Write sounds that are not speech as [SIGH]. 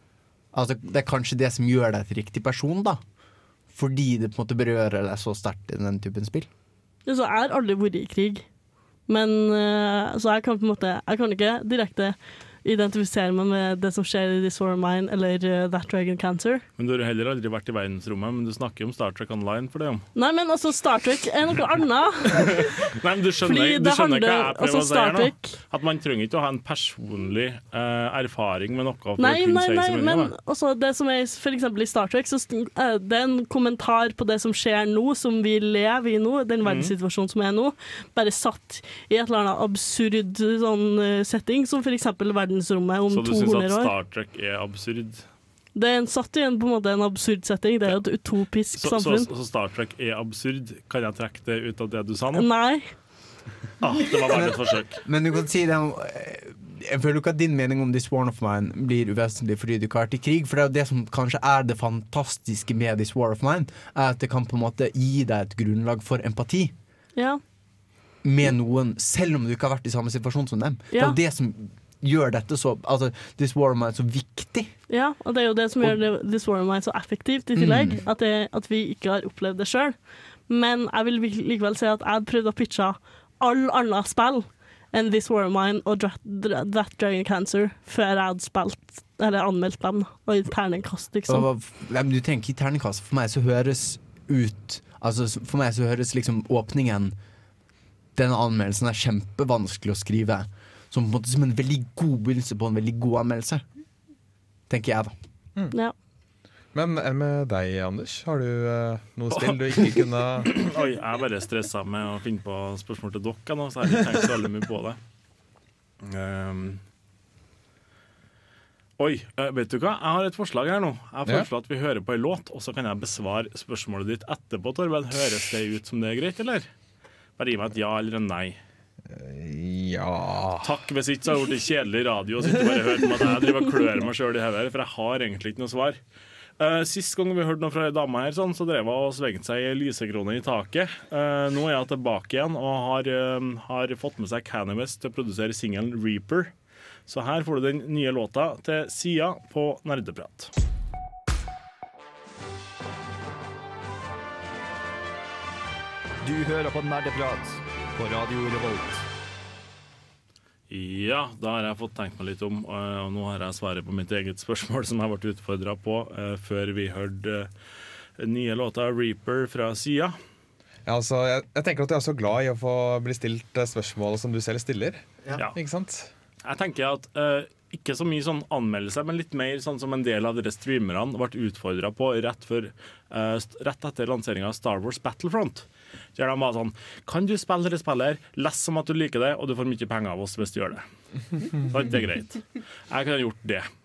Altså, det er kanskje det som gjør deg til riktig person, da. Fordi det på en måte berører deg så sterkt i den typen spill. Ja, Så jeg har aldri vært i krig. Men eh, Så jeg kan på en måte Jeg kan ikke direkte identifisere meg med det som skjer i This War of Mine eller uh, That Dragon Cancer. Men du har heller aldri vært i verdensrommet, men du snakker om Star Trek Online for det. om. Nei, men altså, Star Trek er noe annet. [LAUGHS] Nei, men du skjønner, du skjønner hva jeg prøver altså, å si her nå? At man trenger ikke å ha en personlig uh, erfaring med noe for Nei, å nei, nei, men da. også det som er for eksempel i Star Trek, så st- er det en kommentar på det som skjer nå, som vi lever i nå, Mhm. den verdenssituasjonen som er nå, bare satt i et eller annet absurd sånn eh, setting, som for eksempel verdensrommet om Så du syns at. Star Trek er absurd? Det er en satt i en, på en måte en absurd setting, det er jo et utopisk Så, så, samfunn. så Star Trek er absurd? Kan jeg trekke det ut av det du sa nå? Nei. Ah, det var bare et forsøk. Men du kan si det Jeg føler ikke at din mening om This War of Mine blir uvesentlig fordi du ikke har vært i krig. For det er jo det som kanskje er det fantastiske med This War of Mine, er at det kan på en måte gi deg et grunnlag for empati Ja. med noen, selv om du ikke har vært i samme situasjon som dem. Det er jo det som gjør dette så Altså This War of Mine så viktig. Ja, og det er jo det som gjør det- This War of Mine så effektivt i tillegg. Mm. At, det, at vi ikke har opplevd det sjøl. Men jeg vil likevel si at jeg prøvde å pitche all annet spill enn This War of Mine og Dra Dra That Dragon Cancer før jeg hadde spilt eller anmeldt dem. Og gitt terningkast, liksom. Og, men du tenker ikke terningkast. For meg så høres ut Altså For meg så høres liksom åpningen Denne anmeldelsen er kjempevanskelig å skrive. Som, på en måte, som en veldig god begynnelse på en veldig god anmeldelse. Tenker jeg, da. Ja. Men enn med deg, Anders? Har du uh, noe spill du ikke kunne [CLEARS THROAT] Oi, jeg er bare stressa med å finne på spørsmål til dere nå, så jeg har ikke tenkt så veldig mye på det. Um, oi, eh, vet du hva? Jeg har et forslag her nå. Jeg Ja. foreslår at vi hører på en låt, og så kan jeg besvare spørsmålet ditt etterpå, Torben. Høres det ut som det er greit, eller? Bare gi meg et ja eller en nei. Ja Takk, hvis ikke så har det blitt kjedelig radio Og sitter bare og høre på at jeg driver og klør meg sjøl i hodet, for jeg har egentlig ikke noe svar. Uh, sist gang vi hørte noe fra ei dame her, sånn, så drev hun og svingte seg i lysekrone i taket. Uh, nå er hun tilbake igjen og har, uh, har, fått med seg Canny til å produsere singelen 'Reaper'. Så her får du den nye låta til Sia på Nerdeprat. Du hører på Nerdeprat på Radio Revolt. Ja, da har jeg fått tenkt meg litt om, eh, og nå har jeg svaret på mitt eget spørsmål som jeg ble utfordra på eh, før vi hørte eh, nye låta 'Reaper' fra Sia. Ja, altså, jeg, jeg tenker at du er så glad i å få bli stilt spørsmål som du selv stiller. Ja. Ikke sant? Jeg tenker at eh, ikke så mye sånn anmeldelse, men litt mer sånn som en del av dere streamerne ble utfordra på rett, for, uh, rett etter lanseringa av Star Wars Battlefront. Der de var sånn Kan du spille dette spillet, les som at du liker det, og du får mye penger av oss hvis du gjør det. [LAUGHS] Så det er greit. Jeg kunne gjort det.